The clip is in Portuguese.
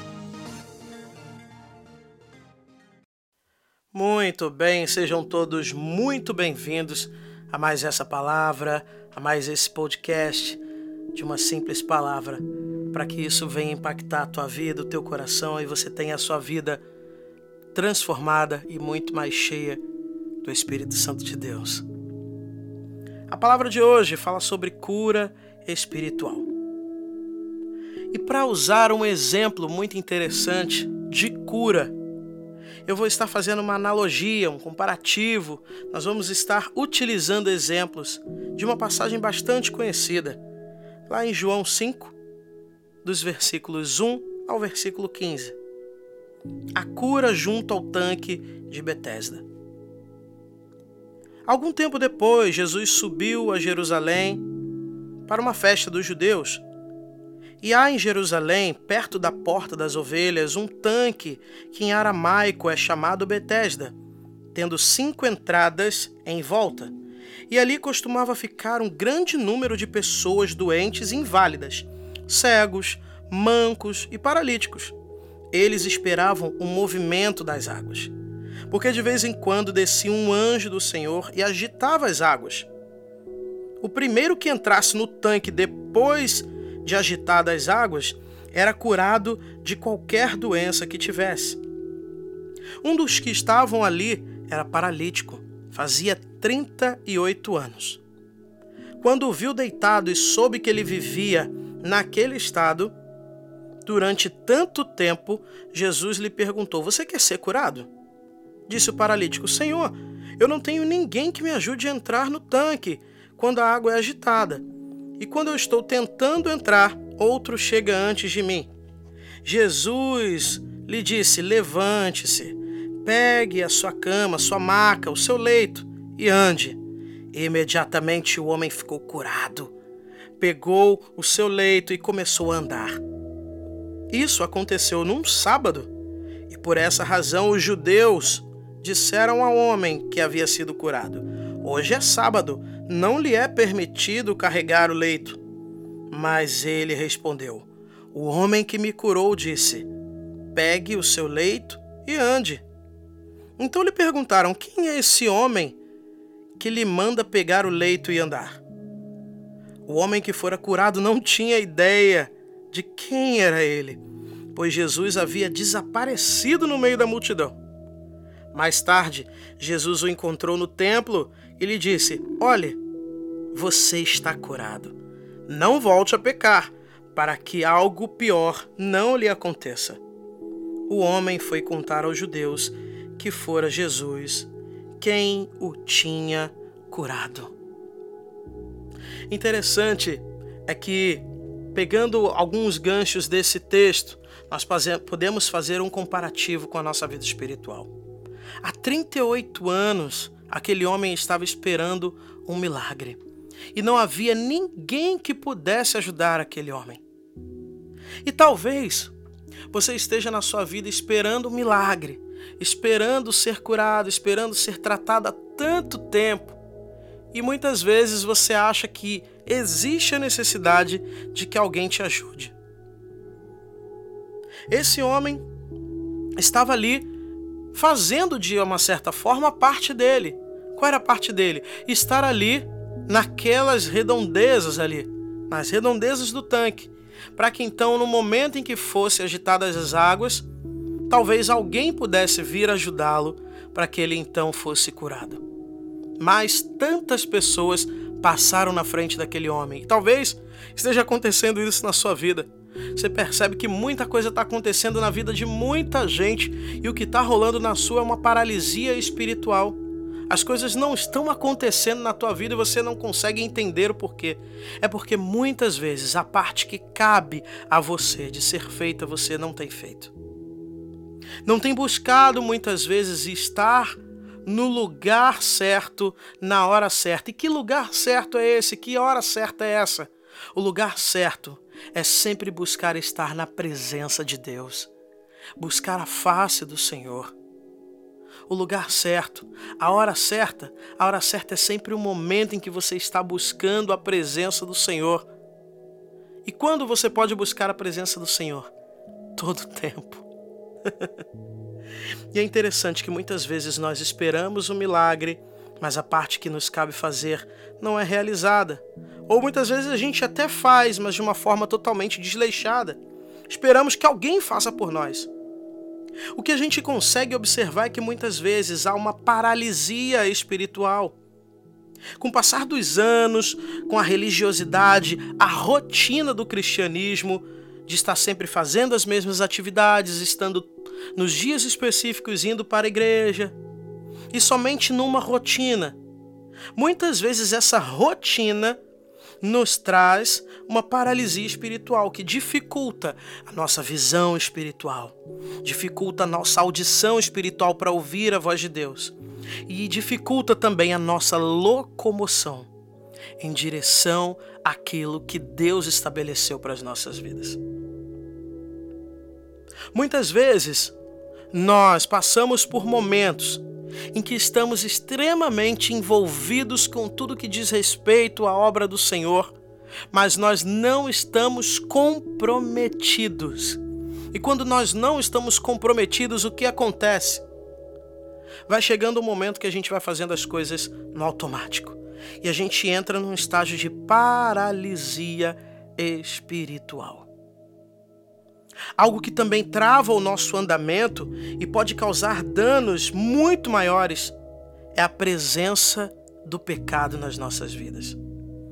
Muito bem, sejam todos muito bem-vindos a mais essa palavra, a mais esse podcast de Uma Simples Palavra, para que isso venha impactar a tua vida, o teu coração e você tenha a sua vida transformada e muito mais cheia do Espírito Santo de Deus. A palavra de hoje fala sobre cura espiritual. E para usar um exemplo muito interessante de cura, eu vou estar fazendo uma analogia, um comparativo. Nós vamos estar utilizando exemplos de uma passagem bastante conhecida, lá em João 5, dos versículos 1 ao versículo 15. A cura junto ao tanque de Betesda. Algum tempo depois, Jesus subiu a Jerusalém para uma festa dos judeus. E há em Jerusalém, perto da Porta das Ovelhas, um tanque que em aramaico é chamado Betesda, tendo cinco entradas em volta. E ali costumava ficar um grande número de pessoas doentes e inválidas, cegos, mancos e paralíticos. Eles esperavam o movimento das águas porque de vez em quando descia um anjo do Senhor e agitava as águas. O primeiro que entrasse no tanque depois de agitadas as águas era curado de qualquer doença que tivesse. Um dos que estavam ali era paralítico, fazia 38 anos. Quando o viu deitado e soube que ele vivia naquele estado, durante tanto tempo, Jesus lhe perguntou: Você quer ser curado? Disse o paralítico: Senhor, eu não tenho ninguém que me ajude a entrar no tanque quando a água é agitada. E quando eu estou tentando entrar, outro chega antes de mim. Jesus lhe disse: Levante-se, pegue a sua cama, sua maca, o seu leito e ande. E imediatamente o homem ficou curado. Pegou o seu leito e começou a andar. Isso aconteceu num sábado, e por essa razão os judeus disseram ao homem que havia sido curado: Hoje é sábado, não lhe é permitido carregar o leito. Mas ele respondeu: O homem que me curou disse: Pegue o seu leito e ande. Então lhe perguntaram: Quem é esse homem que lhe manda pegar o leito e andar? O homem que fora curado não tinha ideia de quem era ele, pois Jesus havia desaparecido no meio da multidão. Mais tarde, Jesus o encontrou no templo e lhe disse: Olhe, você está curado. Não volte a pecar, para que algo pior não lhe aconteça. O homem foi contar aos judeus que fora Jesus quem o tinha curado. Interessante é que, pegando alguns ganchos desse texto, nós podemos fazer um comparativo com a nossa vida espiritual. Há 38 anos, aquele homem estava esperando um milagre. E não havia ninguém que pudesse ajudar aquele homem. E talvez você esteja na sua vida esperando um milagre, esperando ser curado, esperando ser tratado há tanto tempo. E muitas vezes você acha que existe a necessidade de que alguém te ajude. Esse homem estava ali fazendo de uma certa forma parte dele. Qual era a parte dele? Estar ali naquelas redondezas ali, nas redondezas do tanque, para que então no momento em que fossem agitadas as águas, talvez alguém pudesse vir ajudá-lo para que ele então fosse curado. Mas tantas pessoas passaram na frente daquele homem. E talvez esteja acontecendo isso na sua vida você percebe que muita coisa está acontecendo na vida de muita gente e o que está rolando na sua é uma paralisia espiritual. As coisas não estão acontecendo na tua vida e você não consegue entender o porquê. É porque muitas vezes a parte que cabe a você de ser feita você não tem feito. Não tem buscado muitas vezes estar no lugar certo, na hora certa. E que lugar certo é esse? Que hora certa é essa? O lugar certo é sempre buscar estar na presença de Deus, buscar a face do Senhor. o lugar certo, a hora certa. A hora certa é sempre o momento em que você está buscando a presença do Senhor. E quando você pode buscar a presença do Senhor? Todo tempo. e é interessante que muitas vezes nós esperamos um milagre, mas a parte que nos cabe fazer não é realizada. Ou muitas vezes a gente até faz, mas de uma forma totalmente desleixada. Esperamos que alguém faça por nós. O que a gente consegue observar é que muitas vezes há uma paralisia espiritual. Com o passar dos anos, com a religiosidade, a rotina do cristianismo, de estar sempre fazendo as mesmas atividades, estando nos dias específicos indo para a igreja, e somente numa rotina. Muitas vezes essa rotina nos traz uma paralisia espiritual que dificulta a nossa visão espiritual, dificulta a nossa audição espiritual para ouvir a voz de Deus e dificulta também a nossa locomoção em direção àquilo que Deus estabeleceu para as nossas vidas. Muitas vezes nós passamos por momentos em que estamos extremamente envolvidos com tudo que diz respeito à obra do Senhor, mas nós não estamos comprometidos. E quando nós não estamos comprometidos, o que acontece? Vai chegando o um momento que a gente vai fazendo as coisas no automático. E a gente entra num estágio de paralisia espiritual. Algo que também trava o nosso andamento e pode causar danos muito maiores é a presença do pecado nas nossas vidas.